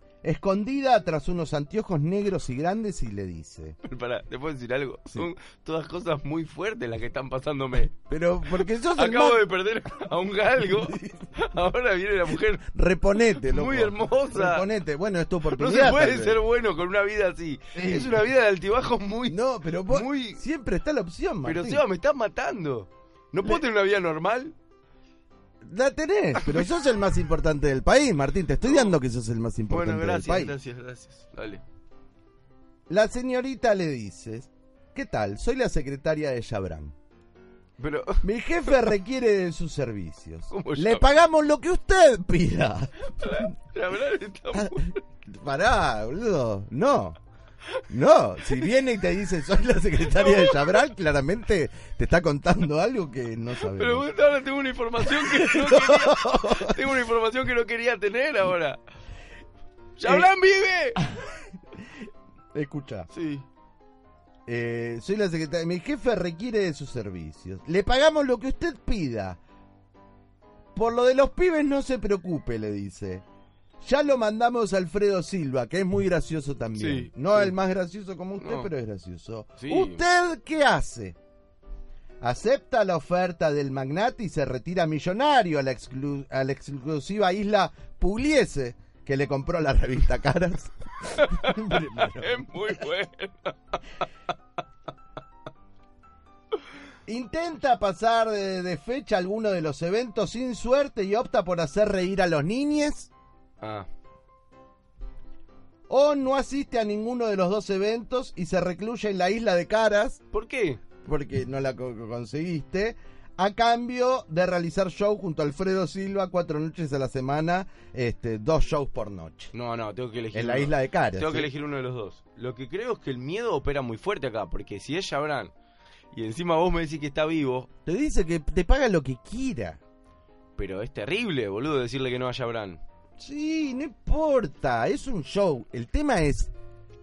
escondida tras unos anteojos negros y grandes y le dice, pero pará, te puedo decir algo. Son todas cosas muy fuertes las que están pasándome. pero porque sos el Acabo más- de perder a un galgo. Ahora viene la mujer. Reponete, loco. Muy hermosa. Reponete. Bueno, es tu No oportunidad. se puede tal vez. ser bueno con una vida así. Sí. Es una vida de altibajos muy. No, pero vos- Muy- siempre está la opción, pero Martín. Seba, me estás matando. ¿No puedo tener una vida normal? La tenés, pero sos el más importante del país, Martín. Te estoy dando que sos el más importante Bueno, del gracias, país. gracias, gracias. Dale. La señorita le dice, ¿qué tal? Soy la secretaria de Chabran. Pero, Mi jefe requiere de sus servicios. ¿Cómo Le Jabran? pagamos lo que usted pida. la verdad está muy- Pará, boludo. No. No, si viene y te dice soy la secretaria de Chabral, claramente te está contando algo que no sabemos. Pero bueno, ahora tengo una información que no quería. Tengo una Eh, información que no quería tener ahora. ¡Yablán vive! Escucha. Sí. Eh, soy la secretaria. Mi jefe requiere de sus servicios. Le pagamos lo que usted pida. Por lo de los pibes no se preocupe, le dice. Ya lo mandamos a Alfredo Silva, que es muy gracioso también. Sí, no sí. el más gracioso como usted, No. pero es gracioso. Sí. ¿Usted qué hace? Acepta la oferta del magnate y se retira millonario a la, exclu- a la exclusiva isla Pugliese, que le compró la revista Caras. Primero. Es muy bueno. Intenta pasar de, de fecha alguno de los eventos sin suerte y opta por hacer reír a los niñes. Ah, O no asiste a ninguno de los dos eventos y se recluye en la isla de Caras, ¿por qué? porque no la co- conseguiste, a cambio de realizar show junto a Alfredo Silva cuatro noches a la semana, este, dos shows por noche. No, no, tengo que elegir. En la uno. isla de Caras. Tengo que ¿eh? elegir uno de los dos. Lo que creo es que el miedo opera muy fuerte acá, porque si es Chabran y encima vos me decís que está vivo, Te dice que te paga lo que quiera. pero es terrible, boludo, decirle que no a Chabran. Sí, no importa, es un show. El tema es